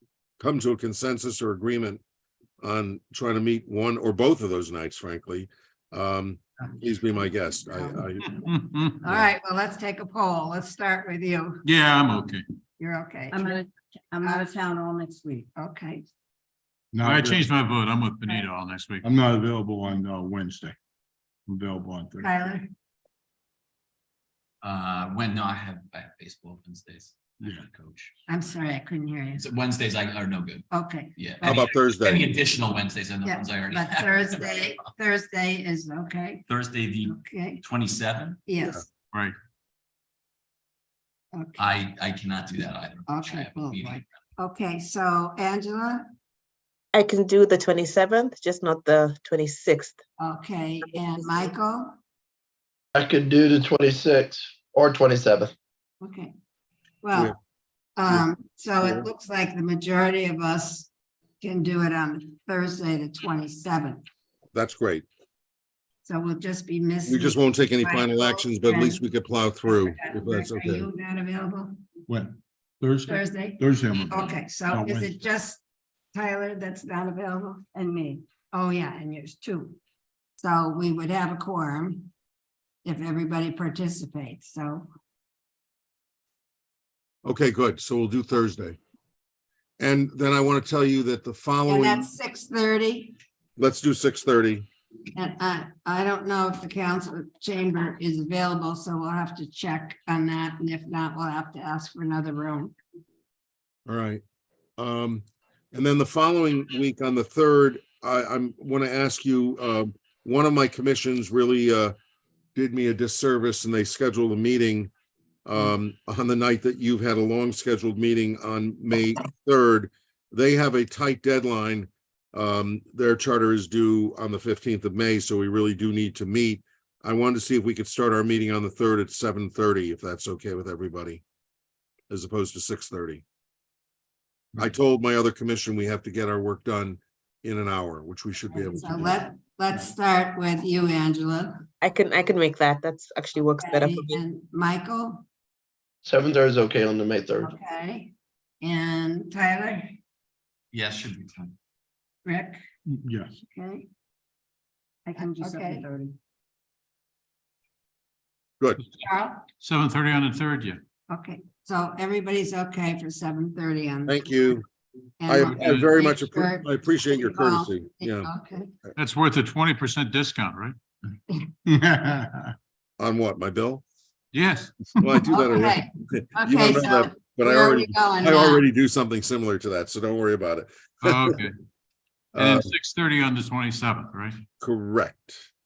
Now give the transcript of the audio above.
come to a consensus or agreement on trying to meet one or both of those nights, frankly, um, please be my guest. I, um, I, All right, well, let's take a poll. Let's start with you. Yeah, I'm okay. You're okay. I'm out of, I'm out of town all next week. Okay, No, I changed my vote. I'm with Benito all next week. I'm not available on uh, Wednesday. I'm Available on Thursday. Tyler, Uh, when, no, I have, I have baseball Wednesdays. I have Yeah. a Coach. I'm sorry, I couldn't hear you. So Wednesdays I are no good. Okay, Yeah. how about Any Thursday? additional Wednesdays are the Yeah, ones I already but have. Thursday, Thursday is okay. Thursday, the Okay, twenty-seven, yes. Right. Okay, I, I cannot do that either. I Okay, have a well, meeting. right. okay, so Angela, I can do the twenty-seventh, just not the twenty-sixth. okay, and Michael, I could do the twenty-sixth or twenty-seventh. okay. Well, um, so it looks like the majority of us can do it on Thursday, the twenty-seventh. That's great. So we'll just be missing. We just won't take any Right. final actions, but at least we could plow through Are if that's okay. you not available When? Thursday? Thursday? Thursday. I'm available. Okay, so Not is Wednesday. it just Tyler that's not available? And me, Oh, yeah, and yours too. So we would have a quorum if everybody participates, so. Okay, good. So we'll do Thursday. And then I want to tell you that the And following, that's six thirty, let's do six thirty. and I, I don't know if the council chamber is available, so we'll have to check on that, and if not, we'll have to ask for another room. All right. Um, and then the following week on the third, I, I'm, want to ask you, uh, one of my commissions really, uh, did me a disservice and they scheduled a meeting, um, on the night that you've had a long scheduled meeting on May third. They have a tight deadline. Um, their charter is due on the fifteenth of May, so we really do need to meet. I wanted to see if we could start our meeting on the third at seven thirty, if that's okay with everybody, as opposed to six thirty. I Mm-hmm. told my other commission we have to get our work done in an hour, which we should be able So to do. let, let's start with you, Angela. I can, I can make that. That's actually works better for me. And Michael, Seventh is okay on the May third. okay, and Tyler, Yeah, should be fine. Rick, Yes. okay, I can do Okay. seven thirty. Charles, Seven thirty on the third, yeah. okay. So everybody's okay for seven thirty on. Thank you. and I we'll I very make much, sure- appre- I appreciate your Well, courtesy. Yeah, Okay, Uh, That's worth a twenty percent discount, right? on what, my bill? Yes. Well, I do that already, okay, You don't okay, know so that, but I where are we already, going I now? already do something similar to that, so don't worry about it. Oh, Okay. Uh, And six thirty on the twenty-seventh, right? correct.